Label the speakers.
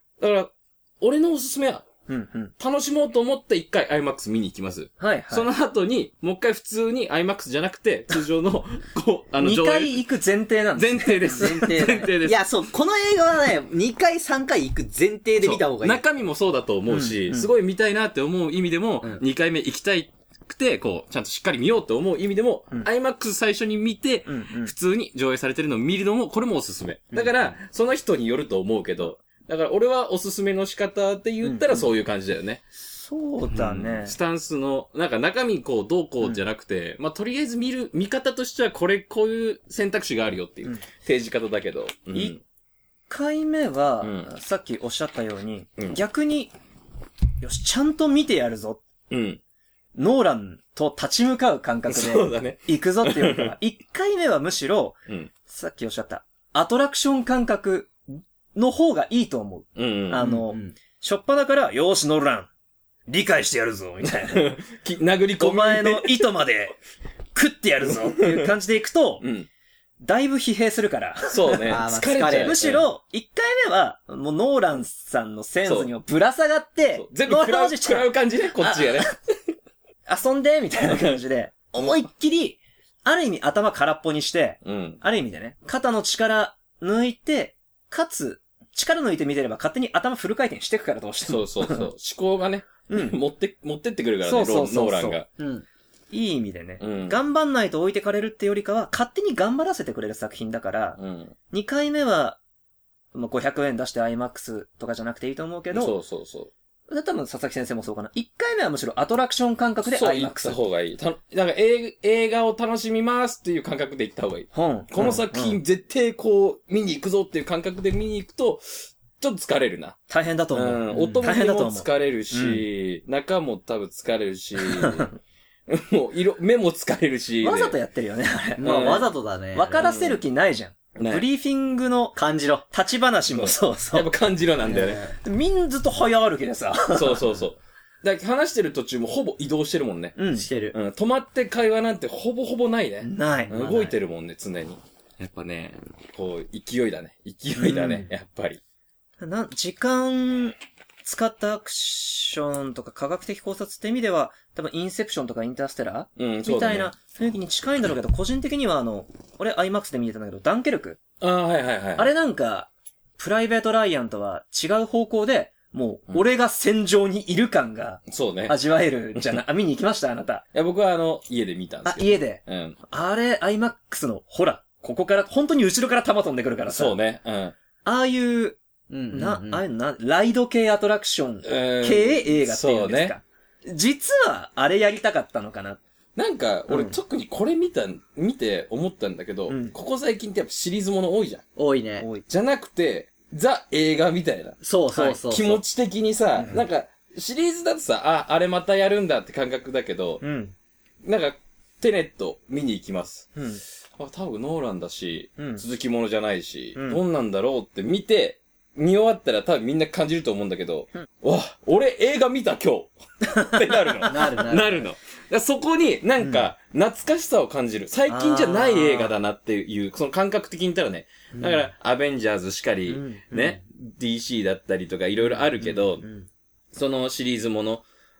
Speaker 1: だから、俺のおすすめは、
Speaker 2: うんうん。
Speaker 1: 楽しもうと思って一回 IMAX 見に行きます。
Speaker 2: はいはい。
Speaker 1: その後に、もう一回普通に IMAX じゃなくて、通 常の、こう、あの、
Speaker 2: 2
Speaker 1: 上
Speaker 2: 回
Speaker 1: 映。
Speaker 2: 行く前提なんです
Speaker 1: 前提です。
Speaker 3: 前提だね
Speaker 1: 前提です
Speaker 3: い。や、そう、この映画はね、2回3回行く前提で見た方がいい。
Speaker 1: そう中身もそうだと思うし、
Speaker 2: うんうん
Speaker 1: すごい見たいなって思う意味でも、
Speaker 3: うん
Speaker 1: 2回目行きたくて、こう、ちゃんとしっかり見ようと思う意味でも、
Speaker 2: うん
Speaker 1: IMAX 最初に見て、
Speaker 2: うんうん
Speaker 1: 普通に上映されてるのを見るのも、これもおすすめ。だから、その人によると思うけど、だから俺はおすすめの仕方って言った
Speaker 2: う
Speaker 1: ら
Speaker 2: ん
Speaker 1: そういう感じだよね。
Speaker 2: そうだ
Speaker 1: う
Speaker 2: ね
Speaker 1: ん。スタンスの、なんか中身こうどうこうじゃなくて、まあとりあえず見る、見方としてはこれこういう選択肢があるよっていううん提示方だけど。うん
Speaker 2: い1回目は、
Speaker 1: うん
Speaker 2: さっきおっしゃったように、
Speaker 1: うん
Speaker 2: 逆に、よし、ちゃんと見てやるぞ。
Speaker 1: うん。
Speaker 2: ノーランと立ち向かう感覚
Speaker 1: そう
Speaker 2: で、
Speaker 1: だね。
Speaker 2: 行くぞっていうのが、1回目はむしろ、
Speaker 1: うん。
Speaker 2: さっきおっしゃった、アトラクション感覚の方がいいと思う。
Speaker 1: うんうん。
Speaker 2: あの、しょっぱなから、よーし、ノーラン、理解してやるぞ、みたい な。
Speaker 1: き殴り込み
Speaker 2: お前の糸まで、食ってやるぞ、っていう感じで行くと、
Speaker 1: うん。
Speaker 2: だいぶ疲弊するから。
Speaker 1: そうね。
Speaker 3: あーまあ
Speaker 1: 疲れちゃう
Speaker 3: 疲れ
Speaker 1: よね。
Speaker 2: むしろ、1回目は、もうノーランさんのセンスにもぶら下がって
Speaker 1: そう、全部食らう、
Speaker 2: ノーラン
Speaker 1: 食らう感じね、こっちがね。
Speaker 2: 遊んで、みたいな感じで、思いっきり、ある意味頭空っぽにして、
Speaker 1: うん。
Speaker 2: ある意味でね、肩の力抜いて、かつ、力抜いて見てれば勝手に頭フル回転してくからどうして
Speaker 1: そ
Speaker 2: も。
Speaker 1: うそうそう。思考がね、
Speaker 2: うん。
Speaker 1: 持って、持ってってくるから
Speaker 2: そ
Speaker 1: ね、
Speaker 2: うそうそうそう
Speaker 1: ローノーランが。
Speaker 3: うん。
Speaker 2: いい意味でね。
Speaker 1: うん。
Speaker 2: 頑張んないと置いてかれるってよりかは、勝手に頑張らせてくれる作品だから、
Speaker 1: うん。
Speaker 2: 2回目は、まあ、500円出して IMAX とかじゃなくていいと思うけど、
Speaker 1: そうそうそ
Speaker 2: で多分佐々木先生もそうかな。1回目はむしろアトラクション感覚
Speaker 1: う。
Speaker 2: で
Speaker 1: そう、行った
Speaker 2: IMAX。
Speaker 1: 方がいい。たなんか、映映画を楽しみますっていう感覚で行った方がいい。
Speaker 2: 本
Speaker 1: この作
Speaker 2: うんう
Speaker 1: 品、
Speaker 2: ん
Speaker 1: 絶対こう、見に行くぞっていう感覚で見に行くと、ちょっと疲れるな。
Speaker 2: 大変だと
Speaker 1: う
Speaker 2: 思う。
Speaker 1: ん。
Speaker 3: ん
Speaker 1: 音も
Speaker 2: 大変だと思う
Speaker 1: 疲れるし、中も多分疲れ るし、もう、色、目も疲れるし。
Speaker 2: わざとやってるよね、あれ。
Speaker 3: まあ、
Speaker 1: うん
Speaker 3: わざとだね。
Speaker 2: 分からせる気ないじゃん。
Speaker 1: ね
Speaker 2: ブリーフィングの
Speaker 3: 感じろ。
Speaker 2: 立ち話もそうそ
Speaker 1: やっ
Speaker 2: う。
Speaker 1: ぱ感じろなんだよね。
Speaker 2: みんなずっと早歩きでさ。
Speaker 1: そうそうそう。だから話してる途中もほぼ移動してるもんね。
Speaker 2: う
Speaker 3: うんん。してる。
Speaker 1: うん、止まって会話なんてほぼほぼないね。
Speaker 2: ない。
Speaker 3: ん
Speaker 1: 動いてるもんね、常に。やっぱね、こう、勢いだね。勢いだね、
Speaker 2: う
Speaker 1: やっぱり。
Speaker 2: な、時間使ったアクションとか科学的考察って意味では、多分インセプションとかインターステラ
Speaker 1: うん、
Speaker 2: ー
Speaker 1: そ
Speaker 2: み
Speaker 1: うだ
Speaker 2: た
Speaker 1: ね。
Speaker 2: いな雰囲気に近いんだろうけど、個人的にはあの、俺 IMAX で見てたんだけど、ダンケルク。
Speaker 1: ああ、はいはいはい。
Speaker 2: あれなんか、プライベートライアンとは違う方向で、もう、俺が戦場にいる感が
Speaker 1: そうね。い
Speaker 2: 味わえるんじゃ な、あ、見に行きましたあなた。
Speaker 1: や、僕はあの、家で見たんで
Speaker 2: あ
Speaker 1: す、けど。
Speaker 2: 家で。
Speaker 1: うん。
Speaker 2: あれ、IMAX の、ほら、ここから、本当に後ろから弾飛んでくるからさ。
Speaker 1: そうね。うん。
Speaker 2: ああいう、
Speaker 3: うん
Speaker 2: な、
Speaker 3: うんうん
Speaker 2: ああいうな、ライド系アトラクション
Speaker 1: えー
Speaker 3: 系映画っていうんですか。実は、あれやりたかったのかな。
Speaker 1: なんか、俺、
Speaker 3: うん
Speaker 1: 特にこれ見た、見て思ったんだけど、
Speaker 2: うん
Speaker 1: ここ最近ってやっぱシリーズもの多いじゃん。
Speaker 3: 多いね。
Speaker 1: じゃなくて、ザ映画みたいな。
Speaker 3: そうそうそうそう。
Speaker 1: 気持ち的にさ、なんか、シリーズだとさ、あ、あれまたやるんだって感覚だけど、
Speaker 2: うん。
Speaker 1: なんか、テネット見に行きます。
Speaker 2: うん。
Speaker 1: あ、多分ノーランだし、
Speaker 2: うん
Speaker 1: 続きものじゃないし、
Speaker 2: うん
Speaker 1: どんなんだろうって見て、見終わったら多分みんな感じると思うんだけど、わ、俺映画見た今日 ってなるの。
Speaker 3: なるなる。
Speaker 1: なるの。だからそこになんか、懐かしさを感じる。最近じゃない映画だなっていう、その感覚的に言ったらね。だから、アベンジャーズしかり、
Speaker 2: うん
Speaker 1: ね、DC だったりとかいろいろあるけど、
Speaker 2: うん。
Speaker 1: そのシリーズもの、